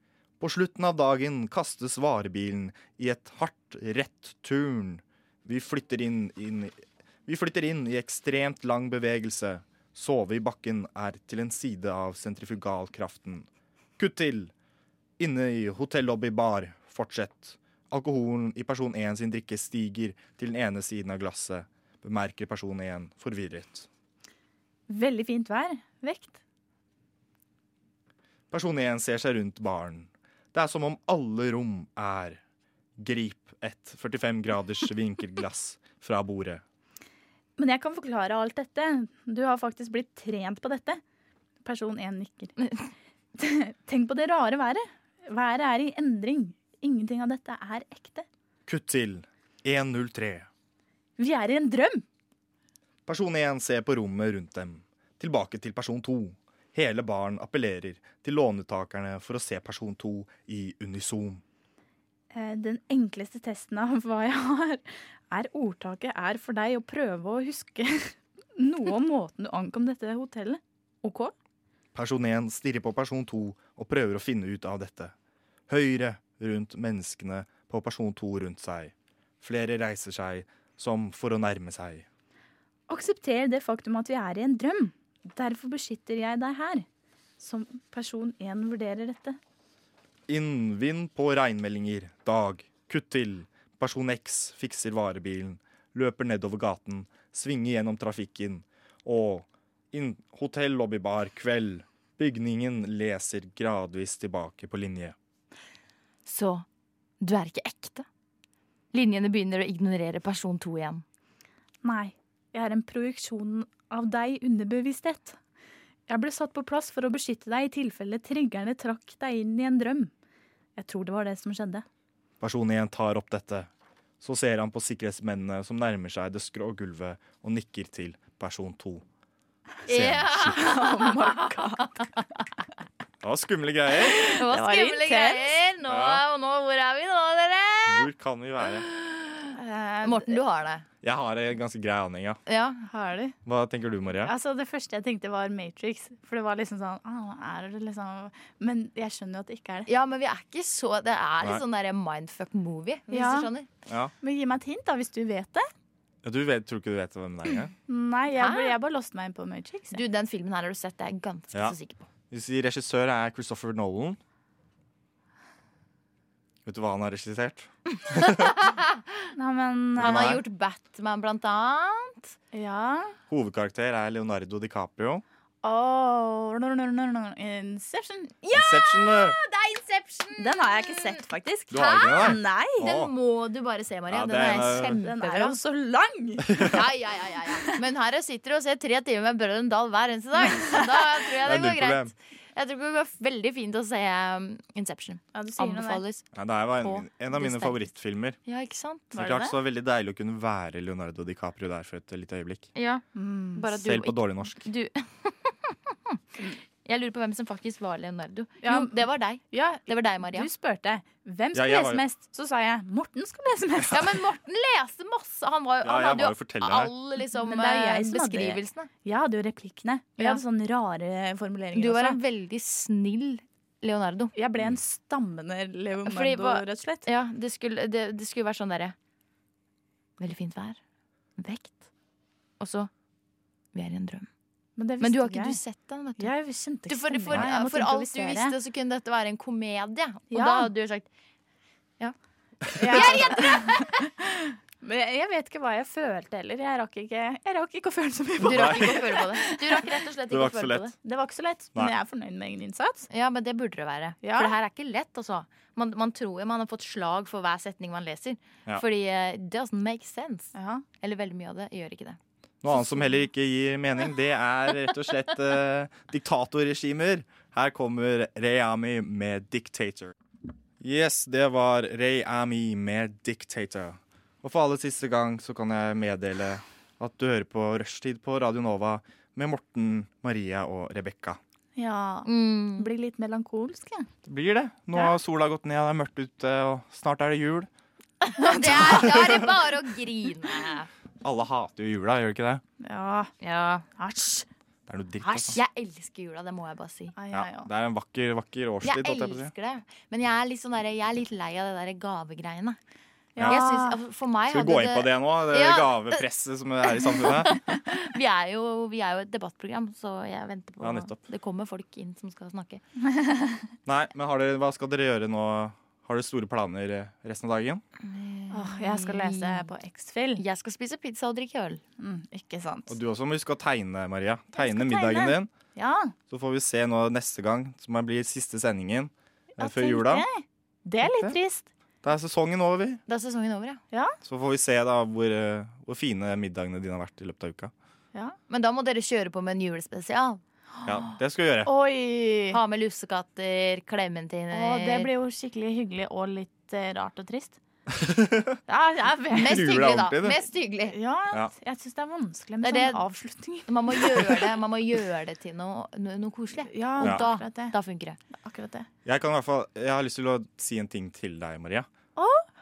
På slutten av dagen kastes varebilen i et hardt, rett turn. Vi flytter inn, inn, vi flytter inn i ekstremt lang bevegelse. Sove i bakken er til en side av sentrifugalkraften. Kutt til! Inne i hotellobby-bar. Fortsett. Alkoholen i person 1 sin drikke stiger til den ene siden av glasset. Bemerker person 1 forvirret. Veldig fint vær. Vekt. Person 1 ser seg rundt baren. Det er som om alle rom er Grip et 45 graders vinkelglass fra bordet. Men jeg kan forklare alt dette. Du har faktisk blitt trent på dette. Person 1 nikker. Tenk på det rare været. Været er i endring. Ingenting av dette er ekte. Kutt til 103. Vi er i en drøm. Person 1 ser på rommet rundt dem. Tilbake til person 2. Hele baren appellerer til lånetakerne for å se person 2 i unison. Eh, Den enkleste testen av hva jeg har, er ordtaket er for deg å prøve å huske noe om måten du ankom dette hotellet. OK? Person 1 stirrer på person 2 og prøver å finne ut av dette. Høyre rundt menneskene på person 2 rundt seg. Flere reiser seg, som for å nærme seg. Aksepter det faktum at vi er i en drøm. Derfor beskytter jeg deg her. Som person én vurderer dette. Innvind på regnmeldinger. Dag. Kutt til. Person X fikser varebilen. Løper nedover gaten. Svinger gjennom trafikken. Og inn hotell lobbybar kveld. Bygningen leser gradvis tilbake på linje. Så du er ikke ekte. Linjene begynner å ignorere person to igjen. Nei, jeg er en projeksjon av deg underbevissthet. Jeg ble satt på plass for å beskytte deg i tilfelle triggerne trakk deg inn i en drøm. Jeg tror det var det som skjedde. Person 1 tar opp dette. Så ser han på sikkerhetsmennene som nærmer seg det skrå gulvet, og nikker til person 2. Oh my god. Det var skumle greier. Det var skumle greier. Nå, Ja. og nå, hvor er vi nå, dere? Hvor kan vi være? Eh, Morten, du har det. Jeg har en ganske grei aning, ja. Ja. Har du? Hva tenker du, Maria? Altså Det første jeg tenkte, var Matrix. For det var liksom sånn ah, er det liksom Men jeg skjønner jo at det ikke er det. Ja, men vi er ikke så Det er Nei. litt sånn derre mindfuck movie, hvis Ja. du skjønner. Ja. Men gi meg et hint, da, hvis du vet det. Ja, Du vet, tror ikke du vet hvem det er engang? Nei, jeg, Hæ? bare- jeg bare låste meg inn på Matrix. Du, den filmen her har du sett, det er jeg ganske Ja. så sikker på. Hvis vi- regissør er Christopher Nolan Vet du hva han har regissert? Nei, men Han har Nei. gjort Batman, blant annet. Ja. Hovedkarakter er Leonardo DiCaprio. Oh, no, no, no, no. Inception. Ja! Inception, du. Det er Inception! Den har jeg ikke sett, faktisk. Du har ikke Hæ? den, da? Nei. Den Åh. må du bare se, Maria. Ja, den, den er er- kjempebra. Den er jo så lang! ja, ja, ja, ja, ja. Men her sitter du og ser tre timer med Brødrene Dal hver eneste dag. Så da tror jeg Det er det, går ditt problem. greit. Jeg tror det går veldig fint å se um, Inception. Anbefales. Ja, det her var en, På en av mine det sterkeste. favorittfilmer. Ja, ikke sant? Så klart så var det veldig deilig å kunne være Leonardo DiCaprio der for et lite øyeblikk. Ja. Mm. Bare at du Selv på ikke- dårlig norsk. Du Jeg lurer på hvem som faktisk var Leonardo. Ja. Jo, det var deg. det var deg, Maria. Du spurte hvem Ja, skal jeg var lese jo- mest. Så sa jeg Morten skal lese mest. Ja, men Morten leste masse. Han, var, jo- Ja, han jeg hadde var jo forteller her. alle liksom, Men det er jo jeg eh, som hadde- beskrivelsene. Jeg hadde jo replikkene. Og Jeg Ja. hadde sånne rare formuleringer Du var også. en veldig snill Leonardo. Jeg ble en stammende Leonardo, rett og slett. Ja, det skulle, det, det skulle vært sånn derre Veldig fint vær. Vekt. Og så Vi er i en drøm. Men, Men du har ikke du sett den, vet du. Jeg kjente Du, ikke for for, stemningen. Jeg måtte for alt du improvisere. visste, så kunne dette være en komedie. Og Ja. da hadde du sagt Ja. Men jeg, jeg vet ikke hva jeg følte heller. Jeg rakk ikke, jeg rakk ikke å føle så mye Du på det. rakk ikke å føle på det. Du rakk rett og slett Det ikke var å ikke føle så på lett. det. Det var ikke så lett, men Nei. jeg er fornøyd med egen innsats. Ja, men det burde det være. Ja. For det her er ikke lett, altså. Man, man tror jo man har fått slag for hver setning man leser. Ja. Fordi eh, it doesn't make sense. Eller veldig mye av det gjør ikke det. Noe annet som heller ikke gir mening, det er rett og slett eh, diktatorregimer. Her kommer Reyami med 'Dictator'. Yes, det var Reyami med 'Dictator'. Og for aller siste gang så kan jeg meddele at du hører på Rushtid på Radio Nova med Morten, Maria og Rebekka. Ja. Blir litt melankolsk, jeg. Blir det. Nå har sola gått ned, det er mørkt ute, og snart er det jul. Det er, da er det bare å grine. Alle hater jo jula, gjør de ikke det? Ja. Æsj. Det er noe dritt. Æsj, altså. jeg elsker jula, det må jeg bare si. Ja, det er en vakker, vakker årstid. Jeg holdt jeg på å si. elsker det, men jeg er litt, sånn der, jeg er litt lei av det der gavegreiene. Ja. Jeg synes, altså, for meg Skal vi gå hadde inn på det nå? Det Ja. gavepresset som er i samfunnet? Vi er, jo, vi er jo et debattprogram, så jeg venter på Ja, nettopp. Det kommer folk inn som skal snakke. Nei, men har dere, hva skal dere gjøre nå? Har dere store planer eh, resten av dagen? Åh, jeg skal lese på X-Fill. Jeg skal spise pizza og drikke øl. Mm, ikke sant. Og du også må huske å tegne, Maria. Tegne middagen tegne. din. Ja. Så får vi se nå neste gang, som blir siste sendingen eh, Ja, før tenk jula. det. Det er litt trist. Da er sesongen over. Da er sesongen over, ja. Ja. Så får vi se da hvor, eh, hvor fine middagene dine har vært i løpet av uka. Men da må dere kjøre på med en julespesial. Ja, det skal vi gjøre. Oi! Ha med lussekatter, klementiner Og det blir jo skikkelig hyggelig og litt eh, rart og trist. Ja, jeg er veldig- Mest Jula er hyggelig, da. ordentlig, det. Mest hyggelig. Ja. Jeg syns det er vanskelig med Det er sånne avslutninger. Man må gjøre det, man må gjøre det til noe, noe, noe koselig. Ja. og da, da funker det. Akkurat det. Jeg, kan i hvert fall, jeg har lyst til å si en ting til deg, Maria.